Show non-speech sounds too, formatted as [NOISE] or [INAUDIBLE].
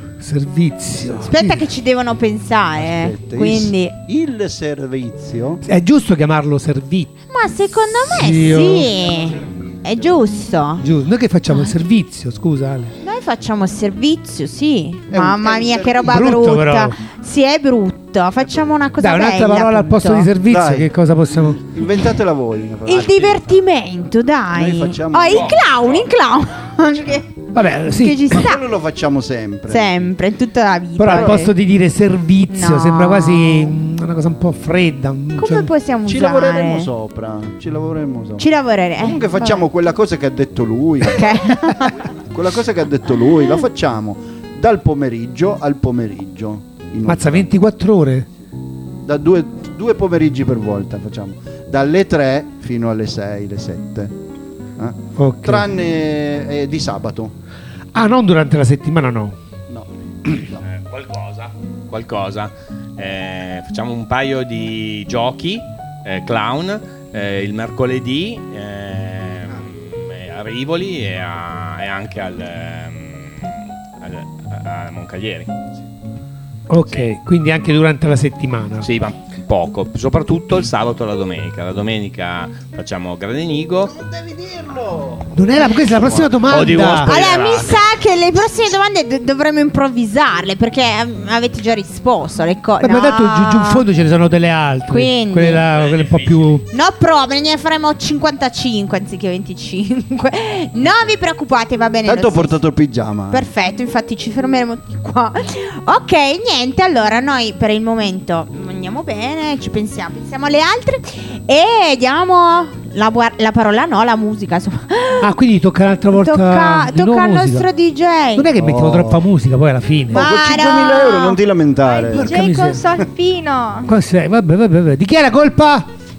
Servizio. Aspetta che ci devono Eh, pensare, eh. Aspetta, quindi... il, il servizio È giusto chiamarlo servizio. Ma secondo me Zio. sì, è giusto. Giusto, noi che facciamo il servizio, scusa Ale. Noi facciamo servizio, sì. È un- è Mamma un mia, che servizio. roba Brutto, brutta. però. Sì, è brutto. Facciamo una cosa Dai, bella. un'altra parola al posto di appunto. servizio, Dai. che cosa possiamo... inventatela voi. una parola. Il divertimento, dai. Noi facciamo- Oh, il clown, il clown. [LAUGHS] che, Vabbè, che sì, ci Ma sta quello lo facciamo sempre. sempre, in tutta la vita. però al posto di dire servizio No. sembra quasi mm, una cosa un po' fredda. mm, Come cioè- possiamo Ci usare? lavoreremo sopra. Ci lavoreremo sopra. Ci Eh, lavoreremo. Comunque facciamo quella cosa che ha detto lui. quella cosa che ha detto lui, la facciamo dal pomeriggio al pomeriggio. In- Mazza, 24 ore. Da due, due pomeriggi per volta facciamo. Dalle 3 fino alle 6, le 7. Eh? Ok. Tranne eh, di sabato. Ah, non durante la settimana, no. No. Eh, qualcosa, qualcosa. Eh, facciamo un paio di giochi, eh, clown, eh, il mercoledì ehm, eh, a Rivoli e, a- e anche al, ehm, al- a a Moncaglieri. Ok, quindi anche durante la settimana. Sì, ma poco, soprattutto il sabato e la domenica. La domenica facciamo Gradenigo. Non era, questa è la prossima domanda. Odio Wasp. Allora, mi Era- sa che le prossime domande do- dovremmo improvvisarle perché ehm, avete già risposto alle cose. Vabbè, Eh, ma tanto giù, giù in fondo ce ne sono delle altre. Quindi- Quelle, là, quelle un po' più. No problem, ne faremo 55 anziché [LAUGHS] 25. Non vi preoccupate, va bene. Tanto ho lo stesso. portato il pigiama. Perfetto, infatti ci fermeremo tutti qua. Ok, niente, allora noi per il momento andiamo bene, ci pensiamo, pensiamo alle altre e diamo la, bua- la parola no, la musica, insomma. Ah, quindi tocca un'altra volta. tocca di nuovo tocca al musica. nostro DJ. Non è che mettiamo Oh. troppa musica poi alla fine. Oh, Ma- con 5.000 euro non ti lamentare. Vai, Porca DJ miseria. con Solfino. Qua sei- Vabbè, vabbè, vabbè. Di chi è la colpa?